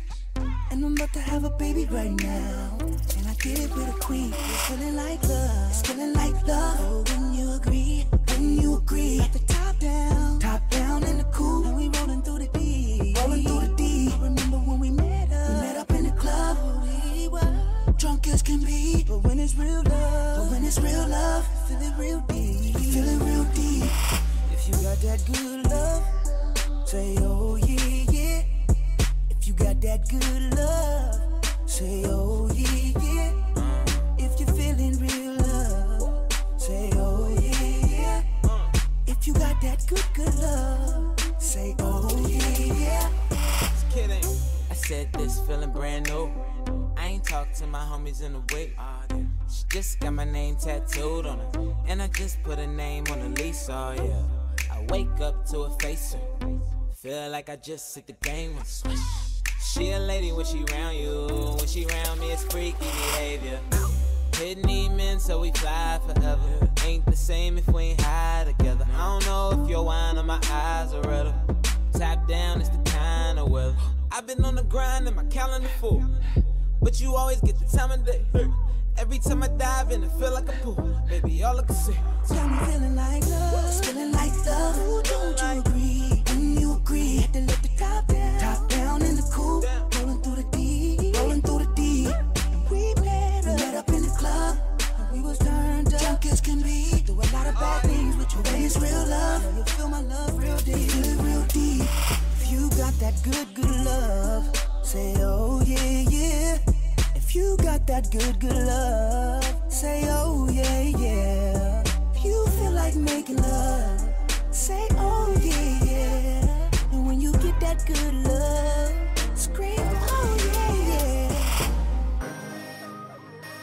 And I'm about to have a baby right now. And I did it with a queen. It's feeling like love. It's feeling like love. Oh, when you agree. When you agree. Got the top down. Top down in the cool. And we rolling through the D. Rolling through the D. Remember when we met up? We met up in the club. Oh, we were drunk as can be. But when it's real love. But when it's real love. Feel it real deep. Feel it real deep. If you got that good love. Say, oh yeah, yeah. If you got that good love, say oh yeah yeah. If you're feeling real love, say oh yeah yeah. If you got that good good love, say oh yeah yeah. Just kidding. I said this feeling brand new. I ain't talked to my homies in a week. She just got my name tattooed on her. And I just put a name on the lease, oh yeah. Wake up to a facer. Feel like I just hit the game with swish. She a lady when she round you. When she round me, it's freaky behavior. Hidden demons, so we fly forever. ain't the same if we ain't high together. I don't know if your wine or my eyes are redder. Top down, it's the kind of weather. I've been on the grind and my calendar full. But you always get the time of day. Every time I dive in, I feel like a pool. Baby, all I can say. Tell me feeling like love. Feeling like love. Ooh, don't you agree? When you agree, had to let the top down. Top down in the coupe. Rolling through the D. Rolling through the D. We met up. Met up in the club. We was turned up. Drunk as can be. Do a lot of bad oh, things with your way. It's real love. You feel my love real deep. Feel it real deep. If you got that good, good love, say oh yeah, yeah. You got that good, good love, say oh yeah, yeah. If you feel like making love, say oh yeah, yeah. And when you get that good love,